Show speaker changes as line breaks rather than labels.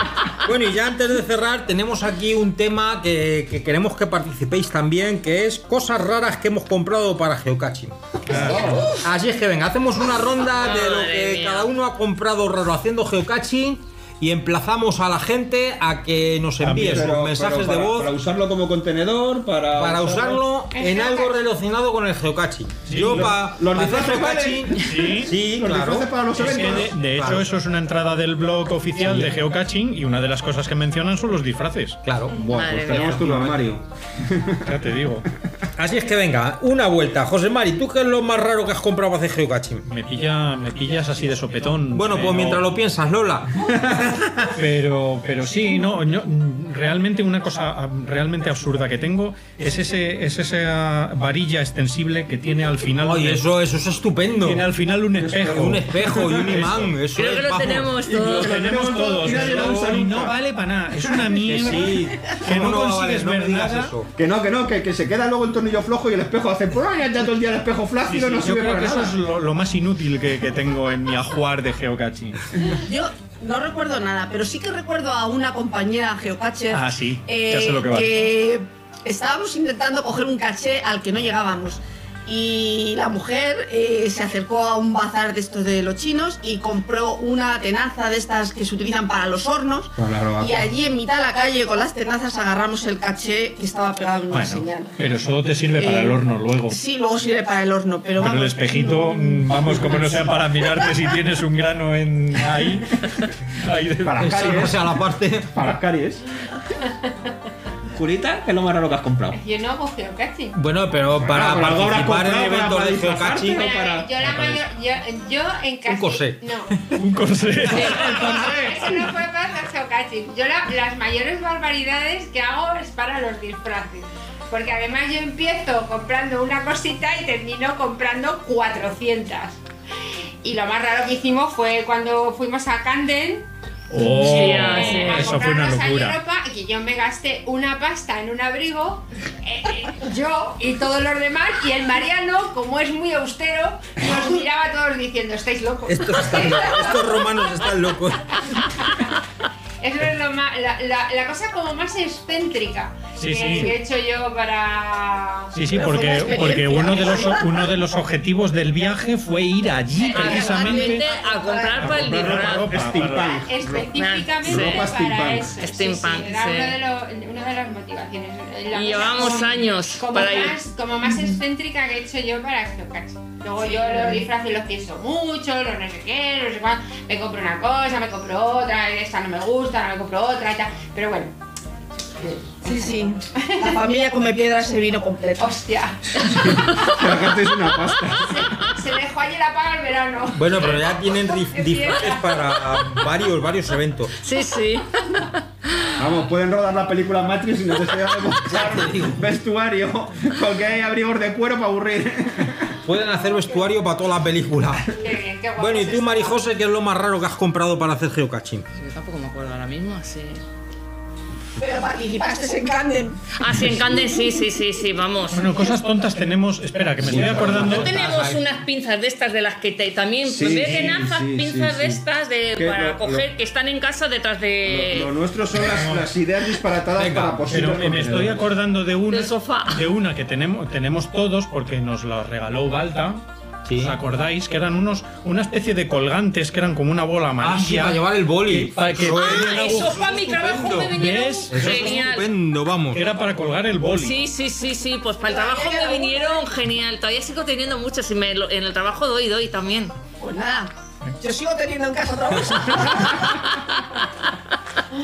Bueno, y ya antes de cerrar, tenemos aquí un tema que, que queremos que participéis también, que es cosas raras que hemos comprado para geocaching. Así es que venga, hacemos una ronda de lo
Madre
que
mía.
cada uno ha comprado raro haciendo geocaching y emplazamos a la gente a que nos envíe
También,
sus
Pero-
mensajes
pero para,
de voz
Para usarlo como contenedor, para.
para usarlo
En
en
geocaching.
algo relacionado con el geocaching. Yo
los-
para
los
hacer
disfraces
geocaching,
Sí.
sí,
Los
claro.
disfraces para los
Es que
eventos.
de, de hecho,
Claro.
eso es una entrada del blog oficial de Geocaching y una de las cosas que mencionan son los disfraces.
Claro.
Buah,
Madre
pues
mía.
tenemos tu armario.
Ya te digo.
Así es que venga, una vuelta. José Mari, ¿tú qué es lo más raro que has comprado para hacer geocaching?
Me, pilla, me pillas así de sopetón.
Bueno, pues
pero-
mientras lo piensas, Lola.
Pero, pero sí, no, yo- realmente una cosa ah, realmente absurda que tengo es ese, es esa varilla extensible que tiene al final. un-
Oye, eso, eso es estupendo.
Tiene al final un espejo.
Un espejo y un imán. Eso
Creo
es,
que lo
vamos.
tenemos todo.
Lo tenemos todos.
Mira,
pero
yo lo uso
y no
nunca.
vale para nada. Es una
Que
mierda
sí.
que
¿Cómo
no
va a valer?
consigues
No me
ver
digas
nada.
eso.
Que no, que no, que, que se queda luego el tornillo flojo y el espejo hace. ¡Pruah! Ya todo el día el espejo flácido no
Yo
sirve
creo
para
que eso es
nada.
lo, lo más inútil que, que tengo en mi ajuar de geocaching.
Yo no recuerdo nada, pero sí que recuerdo a una compañera geocacher
Ah, sí, ya sé lo que vas.
que estábamos intentando coger un caché al que no llegábamos. Y la mujer eh, se acercó a un bazar de estos de los chinos y compró una tenaza de estas que se utilizan para los hornos.
Claro,
Y allí en mitad de la calle con las tenazas agarramos el caché que estaba pegado en una
Bueno,
señal.
pero solo te sirve para el
Eh,
horno luego.
Sí, luego sirve para el horno, pero,
Pero el
vamos,
espejito, mm, vamos, como no sea para mirarte si tienes un grano en ahí. ahí de-
Para
Esa no
caries.
sea la parte.
Para caries. Curita, ¿qué es lo más raro que has comprado?
Yo no hago geocaching.
Bueno, pero para
pero algo habrás
participar en
comprado para-
eventos
para
de
disfrazarte,
geocaching.
¿no?
Mira,
para-
yo, la mayor, yo, yo en casi.
corsé.
No.
Un consejo.
Eso no fue para hacer geocaching. Yo la- las mayores barbaridades que hago es para los disfraces. Porque además yo empiezo comprando una cosita y termino comprando 400. Y lo más raro que hicimos fue cuando fuimos a Camden
Oh,
Sí, ah, sí.
eh, a
eso fue una
comprarnos allí
locura.
ropa, que yo me gasté una pasta en un abrigo, eh, eh, yo y todos los demás, y el Mariano, como es muy austero, nos miraba a todos diciendo, estáis locos.
Estos, están- estos romanos están locos.
Eso es lo ma- la, la- la cosa como más excéntrica
Sí,
que,
sí.
que he hecho yo para...
Sí, sí,
fue una
porque,
experiencia.
porque uno, de los, uno de los objetivos del viaje fue ir allí
A-
precisamente
a comprar para el
comprar ropa,
disfraz.
ropa,
Steampunk.
para-
Específicamente
Ropa
para
steampunk.
eso.
Steampunk,
sí, sí, era
sí.
una de lo- una de las motivaciones. La
Y
cosa
llevamos
como-
años
como
para ir.
más, Como más excéntrica que he hecho yo para Geocaching. Luego yo los disfraces los pienso mucho, los no sé qué, no sé cuál. Me compro una cosa, me compro otra, esta no me gusta, no me compro otra y tal. Pero bueno,
Sí, sí. La familia come piedras se vino completa.
hostia.
Te gastes una pasta.
Se, se dejó ayer la paga el verano.
Bueno, pero ya tienen dif- disfraces para varios, varios eventos.
Sí, sí.
Vamos, pueden rodar la película Matrix y no te estoy dando vestuario. Porque hay abrigos de cuero para aburrir.
Pueden hacer vestuario para toda la película.
Qué bien, qué guapo
Bueno, y
es
tú,
esto.
Marijose, ¿qué es lo más raro que has comprado para hacer geocaching?
Yo tampoco me acuerdo ahora mismo, así.
Pero participaste en Candem.
Ah, sí, en Cande, sí, sí, sí, sí, vamos.
Bueno, cosas tontas tenemos. Espera, que me estoy acordando.
No tenemos unas pinzas de estas de las que te- también pues
Sí,
en vez
sí,
de nazas,
sí,
pinzas
sí,
de
sí.
estas de
Que
para
lo-
coger
lo-
que están en casa detrás de
Lo, lo nuestro son las, las ideas disparatadas
Venga,
para posibles
Pero me estoy
contenedores.
acordando de una,
Del sofá.
de una que tenemos, tenemos todos porque nos la regaló Balta.
Sí.
¿Os acordáis? Que eran unos, una especie de colgantes que eran como una bola amarilla.
Ah, sí, para llevar el boli.
Que- para que-
Eso
Ah,
era-
eso para mi trabajo me vinieron
¿Ves?
eso es
genial.
estupendo, vamos.
Era para colgar el boli.
Sí, sí, sí, sí, pues para el trabajo me vinieron genial. Todavía sigo teniendo muchas y me lo- en el trabajo doy, doy también.
Pues nada, yo sigo teniendo en casa otra cosa.